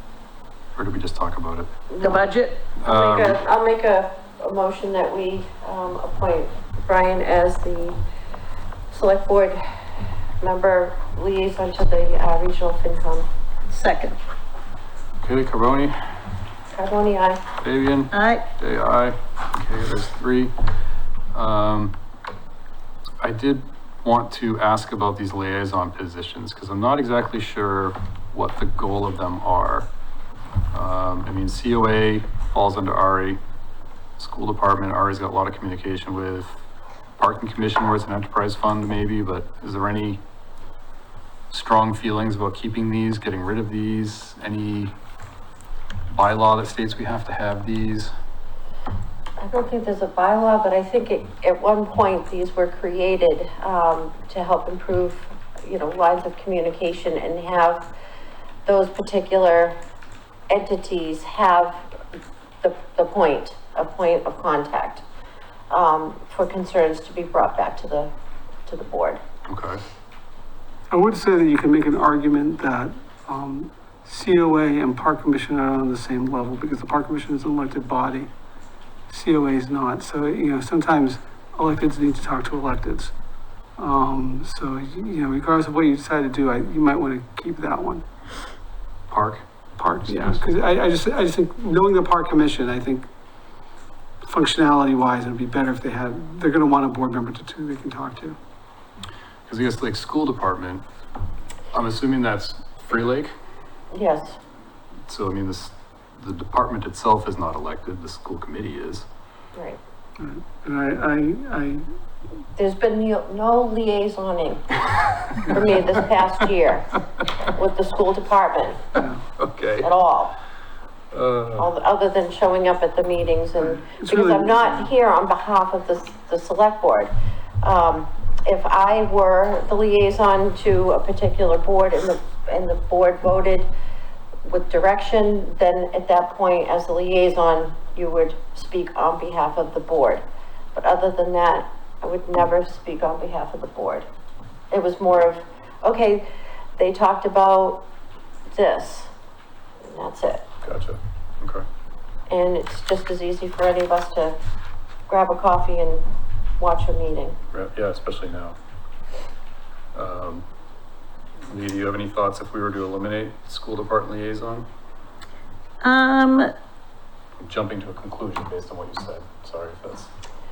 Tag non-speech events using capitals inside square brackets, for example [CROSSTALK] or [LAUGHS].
Or did we just talk about it? the budget? I'll make a, Um, I'll make a, a motion that we, um, appoint Brian as the select board member liaison to the, uh, regional FinCom. Second. Okay, Carboni, Carboni, aye. Fabian, All right, Day, aye. Okay, there's three. Um, I did want to ask about these liaison positions, because I'm not exactly sure what the goal of them are. Um, I mean, COA falls under RE, school department, RE's got a lot of communication with, parking commission where it's an enterprise fund maybe, but is there any strong feelings about keeping these, getting rid of these, any bylaw that states we have to have these? I don't think there's a bylaw, but I think it, at one point, these were created, um, to help improve, you know, lines of communication and have those particular entities have the, the point, a point of contact, um, for concerns to be brought back to the, to the board. Okay, I would say that you can make an argument that um, COA and Park Commission are on the same level because the Park Commission is an elected body. COA is not. So, you know, sometimes electeds need to talk to electeds. Um, So, y- you know, regardless of what you decide to do, I- you might want to keep that one. park? Parks, yeah. Yes. Because I I just, I just think, knowing the Park Commission, I think functionality-wise, it'd be better if they had, they're going to want a board member to, to they can talk to. Because I guess like school department, I'm assuming that's Free Lake. Yes, So I mean, this, the department itself is not elected, the school committee is. right. And I, I, I There's been no no liaisoning [LAUGHS] for me this past year with the school department Okay. at all. Uh, all- other than showing up at the meetings and, It's because really- I'm not here on behalf of the, the select board. Um, if I were the liaison to a particular board and the, and the board voted with direction, then at that point, as the liaison, you would speak on behalf of the board. But other than that, I would never speak on behalf of the board. It was more of, okay, they talked about this, and that's it. gotcha. Okay. And it's just as easy for any of us to grab a coffee and watch a meeting. Right, Yeah, especially now. Um, Lee, do you have any thoughts if we were to eliminate school department liaison? Um, I'm Jumping to a conclusion based on what you said. Sorry if that's.